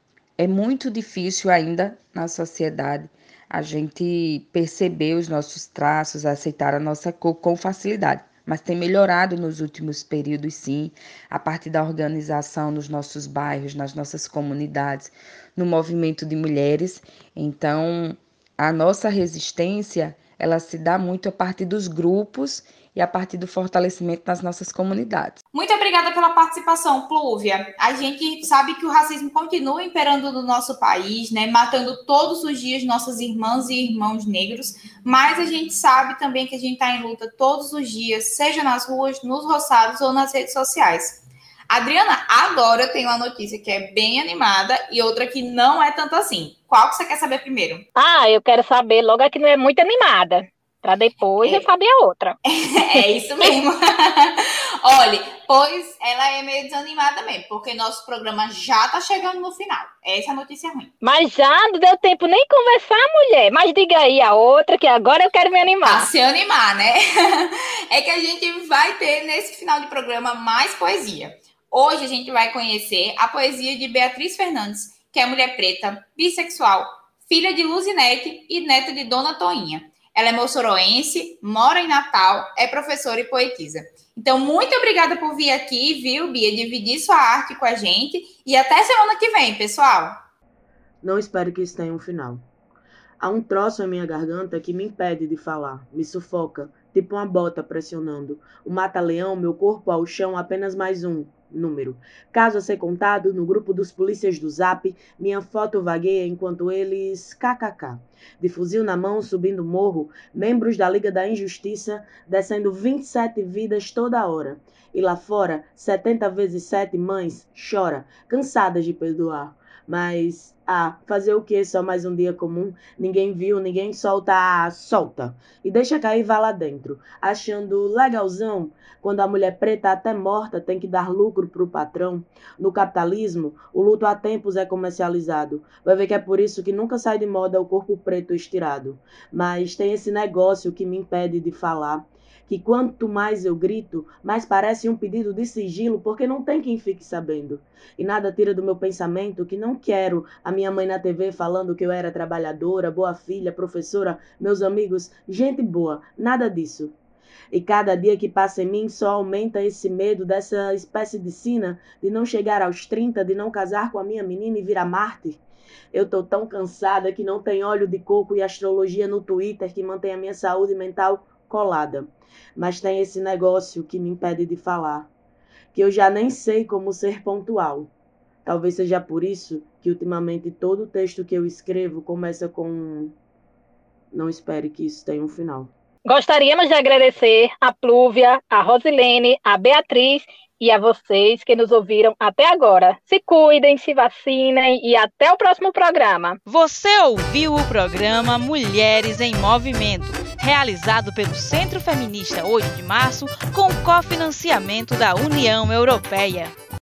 é muito difícil ainda na sociedade a gente perceber os nossos traços, aceitar a nossa cor com facilidade. Mas tem melhorado nos últimos períodos, sim, a partir da organização nos nossos bairros, nas nossas comunidades, no movimento de mulheres. Então, a nossa resistência, ela se dá muito a partir dos grupos e a partir do fortalecimento das nossas comunidades. Muito obrigada pela participação, Plúvia. A gente sabe que o racismo continua imperando no nosso país, né, matando todos os dias nossas irmãs e irmãos negros, mas a gente sabe também que a gente está em luta todos os dias, seja nas ruas, nos roçados ou nas redes sociais. Adriana, agora eu tenho uma notícia que é bem animada e outra que não é tanto assim. Qual que você quer saber primeiro? Ah, eu quero saber logo a que não é muito animada. Para depois é. eu saber a outra. É isso mesmo. Olha, pois ela é meio desanimada mesmo, porque nosso programa já tá chegando no final. Essa é a notícia ruim. Mas já não deu tempo nem conversar, mulher. Mas diga aí a outra, que agora eu quero me animar. A se animar, né? É que a gente vai ter nesse final de programa mais poesia. Hoje a gente vai conhecer a poesia de Beatriz Fernandes, que é mulher preta, bissexual, filha de Luzinete e neta de Dona Toinha. Ela é moçoroense, mora em Natal, é professora e poetisa. Então, muito obrigada por vir aqui, viu, Bia, dividir sua arte com a gente. E até semana que vem, pessoal. Não espero que isso tenha um final. Há um troço em minha garganta que me impede de falar, me sufoca, tipo uma bota pressionando. O mata-leão, meu corpo ao chão, apenas mais um, número. Caso a ser contado, no grupo dos polícias do Zap, minha foto vagueia enquanto eles kkk. De fuzil na mão, subindo morro, membros da Liga da Injustiça, descendo 27 vidas toda hora. E lá fora, 70 vezes 7 mães chora, cansadas de perdoar. Mas, ah, fazer o que? Só mais um dia comum? Ninguém viu, ninguém solta, ah, solta. E deixa cair, vá lá dentro. Achando legalzão, quando a mulher preta até morta tem que dar lucro pro patrão. No capitalismo, o luto há tempos é comercializado. Vai ver que é por isso que nunca sai de moda o corpo preto estirado. Mas tem esse negócio que me impede de falar que quanto mais eu grito, mais parece um pedido de sigilo, porque não tem quem fique sabendo. E nada tira do meu pensamento que não quero a minha mãe na TV falando que eu era trabalhadora, boa filha, professora, meus amigos, gente boa, nada disso. E cada dia que passa em mim só aumenta esse medo dessa espécie de sina de não chegar aos 30, de não casar com a minha menina e virar mártir. Eu tô tão cansada que não tem óleo de coco e astrologia no Twitter que mantém a minha saúde mental colada mas tem esse negócio que me impede de falar, que eu já nem sei como ser pontual. Talvez seja por isso que ultimamente todo texto que eu escrevo começa com não espere que isso tenha um final. Gostaríamos de agradecer a Plúvia, a Rosilene, a Beatriz e a vocês que nos ouviram até agora. Se cuidem, se vacinem e até o próximo programa. Você ouviu o programa Mulheres em Movimento realizado pelo Centro Feminista 8 de Março com cofinanciamento da União Europeia.